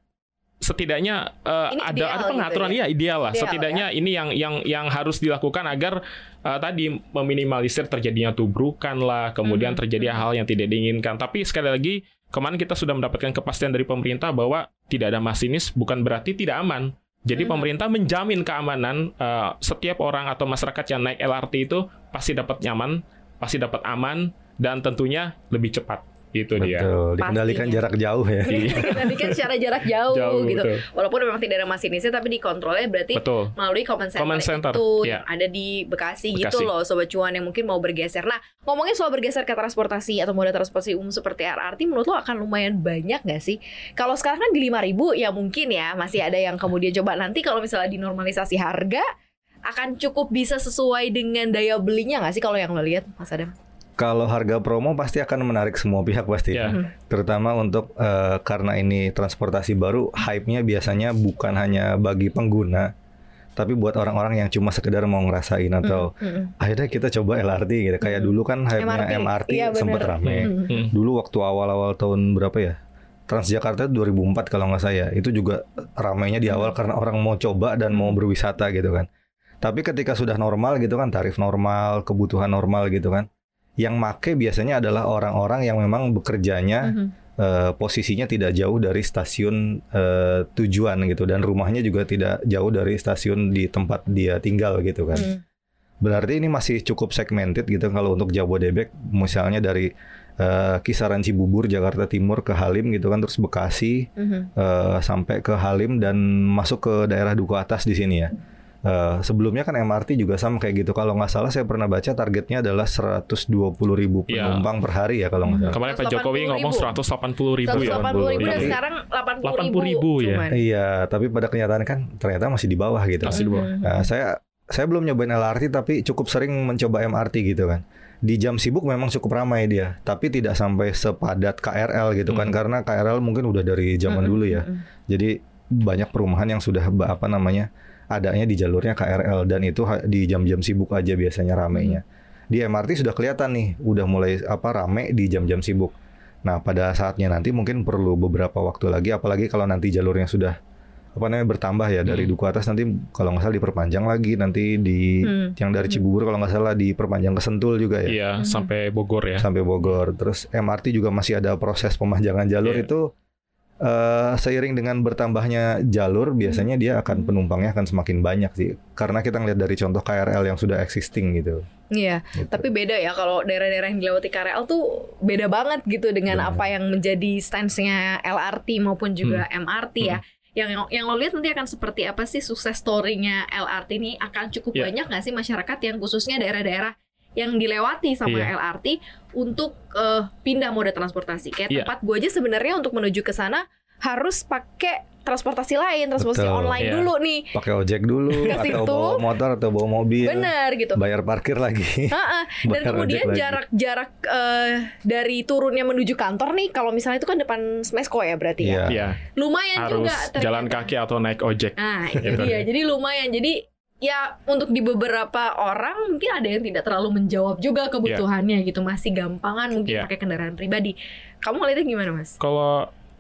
setidaknya eh, Ini ada ada gitu pengaturan ya? ya ideal lah. Ideal, setidaknya ini yang yang yang harus dilakukan agar eh, tadi meminimalisir terjadinya tubrukan lah, kemudian Mhm, terjadi hal yang tidak diinginkan. Tapi sekali lagi kemarin kita sudah mendapatkan kepastian dari pemerintah bahwa tidak ada masinis bukan berarti tidak aman. Jadi Mhm. pemerintah menjamin keamanan eh, setiap orang atau masyarakat yang naik LRT itu pasti dapat nyaman, pasti dapat aman dan tentunya lebih cepat. Itu dia. Betul, dikendalikan Pastinya. jarak jauh ya. Tadi kan secara jarak jauh, Jauh, gitu. betul. Walaupun memang tidak ada masinisnya tapi dikontrolnya berarti Betul. melalui command center, Command center, itu ya. yang ada di Bekasi, gitu Bekasi. loh sobat cuan yang mungkin mau bergeser. Nah, ngomongin soal bergeser ke transportasi atau moda transportasi umum seperti LRT menurut lo akan lumayan banyak nggak sih? Kalau sekarang kan di 5000 ya mungkin ya masih ada yang kemudian coba nanti kalau misalnya dinormalisasi harga akan cukup bisa sesuai dengan daya belinya nggak sih kalau yang lo lihat Mas Adam? Kalau harga promo pasti akan menarik semua pihak pasti. Ya. Hmm. Terutama untuk eh, karena ini transportasi baru, hype-nya biasanya bukan hanya bagi pengguna, tapi buat orang-orang yang cuma sekedar mau ngerasain atau Mm-mm. akhirnya kita coba LRT gitu. Kayak Hmm. dulu kan hype-nya MRT. MRT, Iya, sempet rame. Mm-mm. Hmm. Dulu waktu awal-awal tahun berapa ya? Transjakarta itu 2004 kalau nggak saya. Itu juga ramainya di awal karena orang mau coba dan mau berwisata gitu kan. Tapi ketika sudah normal gitu kan, tarif normal, kebutuhan normal gitu kan. Yang make biasanya adalah orang-orang yang memang bekerjanya Mhm. eh, posisinya tidak jauh dari stasiun eh, tujuan gitu dan rumahnya juga tidak jauh dari stasiun di tempat dia tinggal gitu kan. Mm. Berarti ini masih cukup segmented gitu kalau untuk Jabodebek misalnya dari eh, kisaran Cibubur Jakarta Timur ke Halim gitu kan terus Bekasi Mhm. eh, sampai ke Halim dan masuk ke daerah Duku Atas di sini ya. Eh, sebelumnya kan MRT juga sama kayak gitu. Kalau nggak salah saya pernah baca targetnya adalah 120.000 ribu Iya. penumpang per hari ya kalau nggak salah. Kemarin Pak Jokowi 180.000. ngomong 180 ribu ya. 180 ribu dan Tapi- sekarang 80 ribu, 80.000 ya. cuman. Iya, tapi pada kenyataan kan ternyata masih di bawah gitu. Masih di bawah. Mhm. Nah, saya saya belum nyobain LRT tapi cukup sering mencoba MRT gitu kan. Di jam sibuk memang cukup ramai dia, tapi tidak sampai sepadat KRL gitu kan Hmm. karena KRL mungkin udah dari zaman Mhm, dulu ya. mhm. Jadi banyak perumahan yang sudah apa namanya adanya di jalurnya KRL dan itu di jam-jam sibuk aja biasanya ramainya. Di MRT sudah kelihatan nih, udah mulai apa rame di jam-jam sibuk. Nah pada saatnya nanti mungkin perlu beberapa waktu lagi, apalagi kalau nanti jalurnya sudah apa namanya bertambah ya dari Hmm. Duku Atas nanti kalau nggak salah diperpanjang lagi nanti di Hmm. yang dari Cibubur kalau nggak salah diperpanjang ke Sentul juga ya Iya, Mhm. sampai Bogor ya. sampai Bogor. Terus MRT juga masih ada proses pemajangan jalur Iya. itu eh, seiring dengan bertambahnya jalur biasanya dia akan penumpangnya akan semakin banyak sih. Karena kita ngeliat dari contoh KRL yang sudah existing gitu. Iya, Gitu. tapi beda ya kalau daerah-daerah yang dilewati KRL tuh beda banget gitu dengan Benar. apa yang menjadi stance-nya LRT maupun juga MRT ya. Hmm. Yang yang lo lihat nanti akan seperti apa sih sukses story-nya LRT ini akan cukup Iya. banyak nggak sih masyarakat yang khususnya daerah-daerah yang dilewati sama Iya. LRT untuk eh, pindah moda transportasi. Kayak Iya. tempat gue aja sebenarnya untuk menuju ke sana harus pakai transportasi lain, transportasi Betul. online Iya. dulu nih. Pakai ojek dulu atau situ. bawa motor atau bawa mobil. Bener gitu. Bayar parkir lagi. Ha-ha. Dan Bayar kemudian jarak-jarak eh, dari turunnya menuju kantor nih, kalau misalnya itu kan depan Smesco ya berarti ya. Iya. Iya, Lumayan harus juga ternyata. jalan kaki atau naik ojek. Nah, itu dia. Jadi lumayan. Jadi ya untuk di beberapa orang mungkin ada yang tidak terlalu menjawab juga kebutuhannya gitu. Masih gampangan mungkin Iya. pakai kendaraan pribadi. Kamu ngeliatnya gimana, Mas? Kalau